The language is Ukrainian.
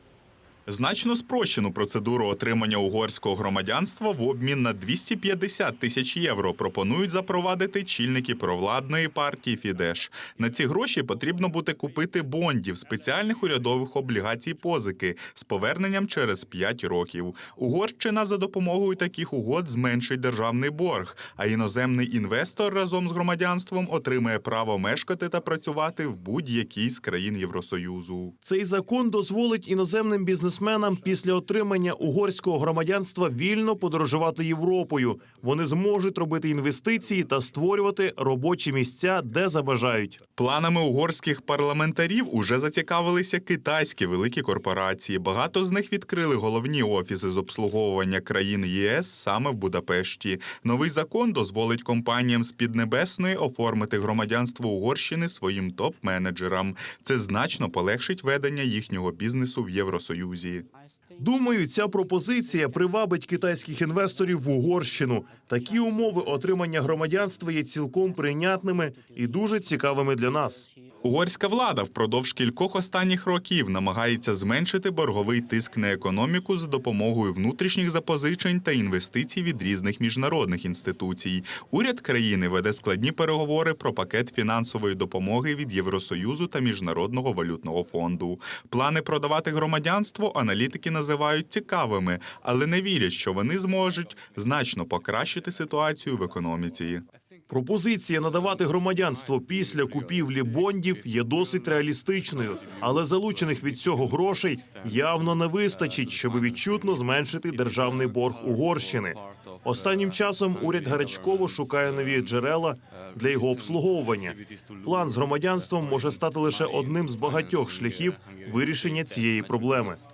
Значно спрощену процедуру отримання угорського громадянства в обмін на 250 тисяч євро пропонують запровадити чільники провладної партії Фідеш. На ці гроші потрібно буде купити бондів спеціальних урядових облігацій позики з поверненням через 5 років. Угорщина за допомогою таких угод зменшить державний борг, а іноземний інвестор разом з громадянством отримає право мешкати та працювати в будь-якій з країн Євросоюзу. Цей закон дозволить іноземним бізнесменам після отримання угорського громадянства вільно подорожувати Європою. Вони зможуть робити інвестиції та створювати робочі місця, де забажають. Планами угорських парламентарів уже зацікавилися китайські великі корпорації. Багато з них відкрили головні офіси з обслуговування країн ЄС саме в Будапешті. Новий закон дозволить компаніям з Піднебесної оформити громадянство Угорщини своїм топ-менеджерам. Це значно полегшить ведення їхнього бізнесу в Євросоюзі. Думаю, ця пропозиція привабить китайських інвесторів в Угорщину. Такі умови отримання громадянства є цілком прийнятними і дуже цікавими для нас. Угорська влада впродовж кількох останніх років намагається зменшити борговий тиск на економіку за допомогою внутрішніх запозичень та інвестицій від різних міжнародних інституцій. Уряд країни веде складні переговори про пакет фінансової допомоги від Євросоюзу та Міжнародного валютного фонду. Плани продавати громадянство аналітики називають цікавими, але не вірять, що вони зможуть значно покращити ситуацію в економіці. Пропозиція надавати громадянство після купівлі бондів є досить реалістичною, але залучених від цього грошей явно не вистачить, щоб відчутно зменшити державний борг Угорщини. Останнім часом уряд гарячково шукає нові джерела для його обслуговування. План з громадянством може стати лише одним з багатьох шляхів вирішення цієї проблеми.